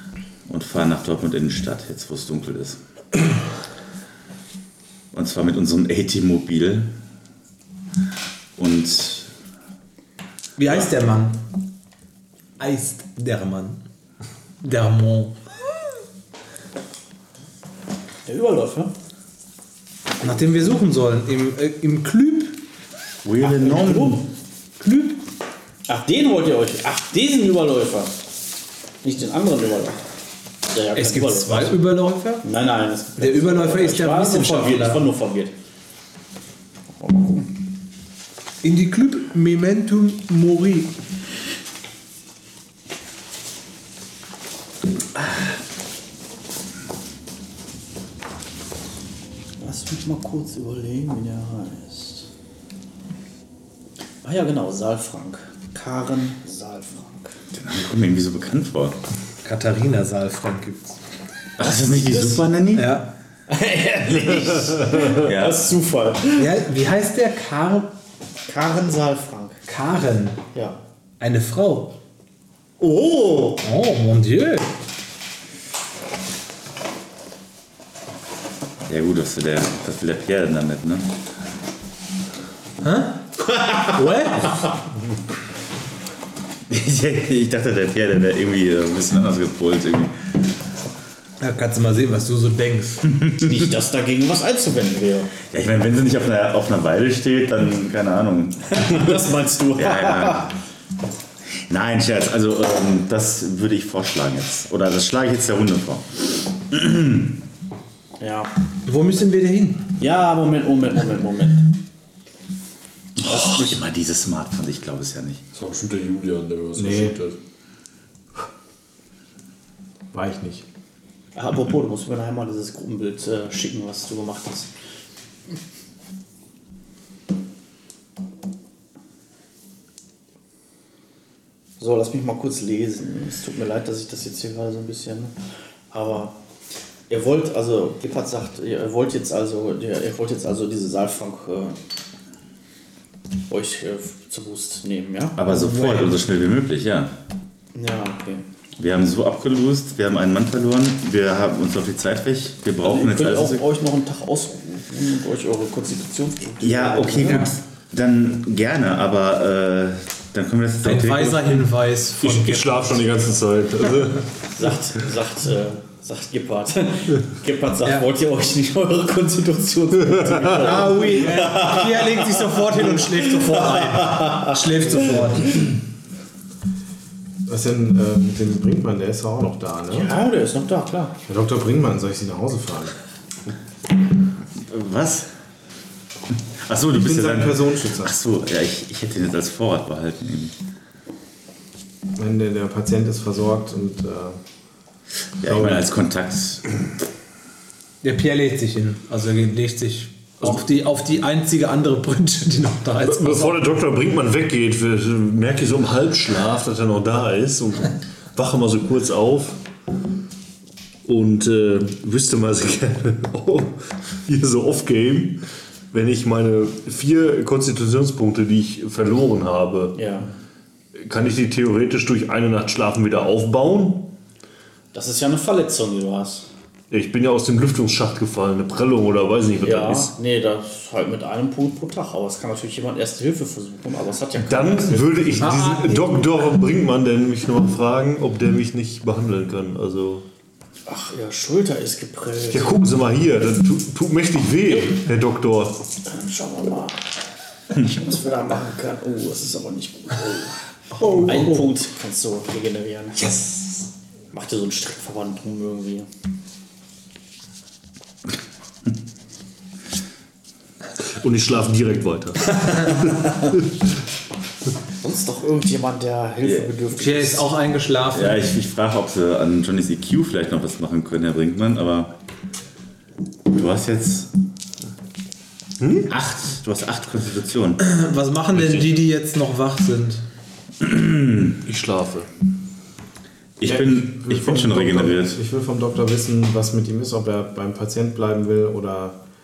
und fahren nach Dortmund Innenstadt, jetzt wo es dunkel ist. Und zwar mit unserem AT-Mobil. Und Wie heißt der Mann? Eist der Mann. Der Mann. Der Überläufer? Nachdem wir suchen sollen, im, äh, im Klüb. Wheeling Warum? Klüb. Ach, den wollt ihr euch. Ach, diesen Überläufer. Nicht den anderen Überläufer. Der ja kein Es gibt Überläufer zwei ist. Überläufer. Nein, nein. es gibt Der nicht. Überläufer ist ich der war nur Wissenschaftler. verwirrt, Ich war nur verwirrt. In die Klüb Mementum Mori. Lass mich mal kurz überlegen, wie der heißt. Ah ja, genau, Saalfrank. Karen Saalfrank. kommt mir irgendwie so bekannt vor. Katharina Saalfrank gibt's. Ach, ist das nicht die Super Nanny? Ja. Ja. Das ist Zufall. ja. Wie heißt der? Kar Karen Saalfrank. Karen. Ja. Eine Frau. Oh! Oh, mon Dieu. Ja gut, was will der, was will der Pierre denn damit, ne? What? ich dachte, der Pierre, der wäre irgendwie äh, ein bisschen anders gepolt. Irgendwie. Da kannst du mal sehen, was du so denkst. Nicht, dass dagegen was einzuwenden wäre. Ja, ich meine, wenn sie nicht auf einer, auf einer Weide steht, dann keine Ahnung. Das meinst du? Ja, ja. Nein, Scherz, also ähm, das würde ich vorschlagen jetzt. Oder das schlage ich jetzt der Runde vor. Ja. Wo müssen wir denn hin? Ja, Moment, Moment, Moment, Moment. Oh, immer dieses Smartphone, ich glaube es ja nicht. Das war bestimmt der Julian, der mir was Nee. geschickt hat. War ich nicht. Apropos, du musst mir nachher mal dieses Gruppenbild äh, schicken, was du gemacht hast. So, lass mich mal kurz lesen. Es tut mir leid, dass ich das jetzt hier gerade so ein bisschen. Aber ihr wollt, also, Gippert sagt, ihr wollt jetzt also, ihr, ihr wollt jetzt also diese Saalfrank äh, euch äh, zur Brust nehmen, ja? Aber sofort und so schnell wie möglich, ja. Ja, okay. Wir haben so abgelost, wir haben einen Mann verloren, wir haben uns auf die Zeit weg, wir brauchen Ihr jetzt könnt alles. auch was wir- euch noch einen Tag ausruhen und euch eure Konstitutionspunkte. Ja, okay, gut. Dann gerne, aber äh, dann können wir das jetzt Ein direkt- weiser Hinweis von Ich, ich schlafe schon die ganze Zeit. Also, Sagt, sagt, äh, sagt Gippard. Gippard sagt, wollt ihr euch nicht eure Konstitutionspunkte? Ah, oui. Kia legt sich sofort hin und schläft sofort ein. Schläft sofort. Was denn äh, mit dem Brinkmann? Der ist ja auch noch da, ne? ja, der ist noch da, klar. Herr Dr. Brinkmann, soll ich Sie nach Hause fahren? Was? Achso, du Ich bist bin ja sein sein. Personenschützer. Achso, ja, ich, ich hätte ihn jetzt als Vorrat behalten. Eben. Wenn der, der Patient ist versorgt und äh, Ja, ich meine, als Kontakt. Der Pierre legt sich hin. Also er legt sich auf die, auf die einzige andere Brünsche, die noch da ist. be- bevor der Dr. Brinkmann weggeht, wir- merke ich so im Halbschlaf, dass er noch da ist und wache mal so kurz auf und äh, wüsste mal so gerne, oh, hier so off-game, wenn ich meine vier Konstitutionspunkte, die ich verloren habe, Ja. kann ich die theoretisch durch eine Nacht Schlafen wieder aufbauen? Das ist ja eine Verletzung, die du hast. Ich bin ja aus dem Lüftungsschacht gefallen, eine Prellung oder weiß nicht, was Ja, das ist. nee, das halt mit einem Punkt pro Tag. Aber es kann natürlich jemand Erste Hilfe versuchen, aber es hat ja keiner. Dann würde ich diesen Dr. Brinkmann denn mich nochmal fragen, ob der mich nicht behandeln kann. Also. Ach, ihre Schulter ist geprellt. Ja, gucken Sie mal hier, das tut, tut mächtig weh, Herr Doktor. Schauen wir mal, was wir da machen können. Oh, das ist aber nicht gut. Oh. Ein Punkt kannst du regenerieren. Yes! Mach dir so einen Strickverband drum irgendwie. Und ich schlafe direkt weiter. Sonst noch irgendjemand, der Hilfe bedürftig Pierre ist auch eingeschlafen. Ja, ich, ich frage, ob sie an Johnnys EQ vielleicht noch was machen können, Herr Brinkmann, aber du hast jetzt. Hm? Acht, du hast acht Konstitutionen. Was machen denn die, die jetzt noch wach sind? Ich schlafe. Ich bin, will ich bin vom schon Doktor- regeneriert. Ich will vom Doktor wissen, was mit ihm ist, ob er beim Patient bleiben will oder